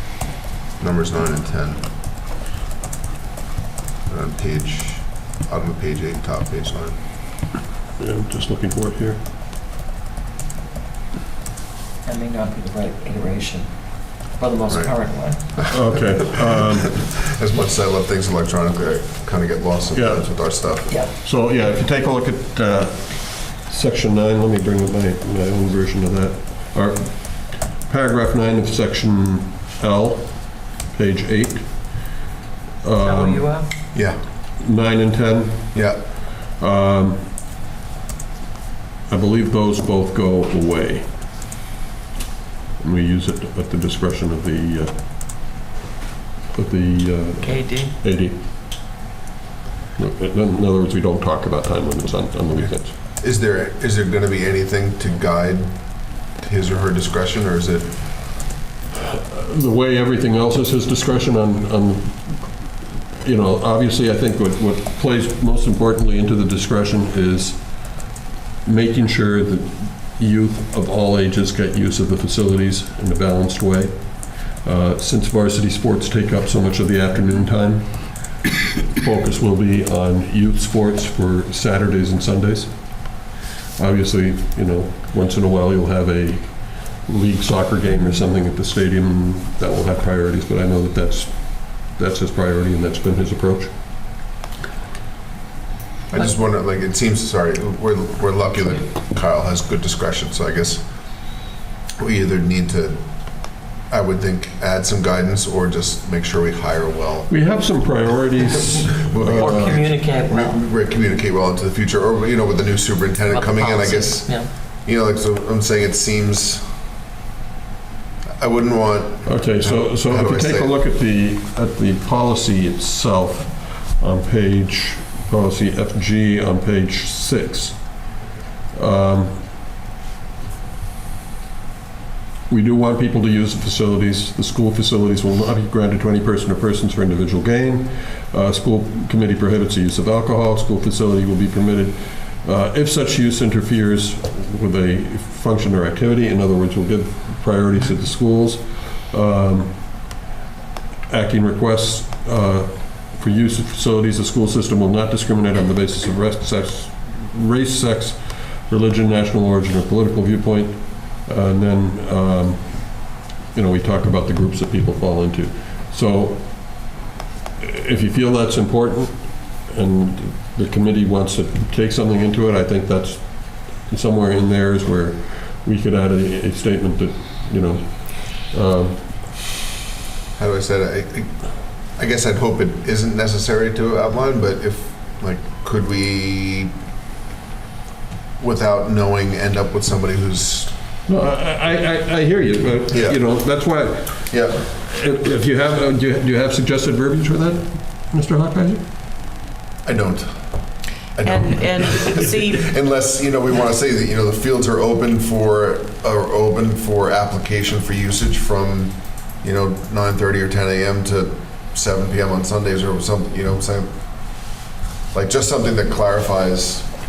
numbers nine and 10. And On page, bottom of page eight, top of page nine. Yeah, I'm just looking for it here. That may not be the right iteration, or the most Right. current one. Okay, um, As much as I love things electronically, I kind of get lost sometimes Yeah. with our stuff. Yep. so, yeah, if you take a look at uh, section nine, let me bring up my, my own version of that. Or paragraph nine of section L, page eight. Is that where you Um, are? Yeah, Nine and 10, yeah, um, I believe those both go away. And we use it at the discretion of the, uh, of the uh, KD? AD. No, In in other words, we don't talk about time limits on, on the weekends. is there, is there going to be anything to guide his or her discretion, or is it, The way everything else is his discretion on, on, you know, obviously, I think what, what plays most importantly into the discretion is making sure that youth of all ages get use of the facilities in a balanced way. Uh, Since varsity sports take up so much of the afternoon time, focus will be on youth sports for Saturdays and Sundays. Obviously, you know, once in a while, you'll have a league soccer game or something at the stadium, that will have priorities, but I know that that's, that's his priority and that's been his approach. I just wonder, like, it seems, sorry, we're, we're lucky that Kyle has good discretion, so I guess we either need to, I would think, add some guidance, or just make sure we hire well. We have some priorities. Moving Or Uh, on. communicate We- well. we communicate well into the future, or, you know, with the new superintendent about the coming in, I policies. guess, Yeah, you know, like, so I'm saying it seems, I wouldn't want, Okay, so, so How if do I you say take a it? look at the, at the policy itself on page, policy FG on page six, um, we do want people to use the facilities. The school facilities will not be granted to any person or persons for individual gain. Uh, School committee prohibits the use of alcohol. School facility will be permitted uh, if such use interferes with a function or activity. In other words, we'll give priority to the schools. Um, Acting requests uh, for use of facilities, the school system will not discriminate on the basis of rest, sex, race, sex, religion, national origin, or political viewpoint. Uh, And then, um, you know, we talk about the groups that people fall into. So if you feel that's important and the committee wants to take something into it, I think that's somewhere in there is where we could add a, a statement that, you know, um, how do I say that? I- I I guess I'd hope it isn't necessary to outline, but if, like, could we, without knowing, end up with somebody who's no, I, I, I- I hear you, but, Yeah. you know, that's why, Yeah, if if you have, uh, do you- do you have suggested verbiage for that, Mr. Hockeiser? I don't. I And, don't. and see, Unless, you know, we want to say that, you know, the fields are open for, are open for application for usage from, you know, 9:30 or 10 a.m. to 7 p.m. on Sundays or something, you know what I'm saying? Like, just something that clarifies,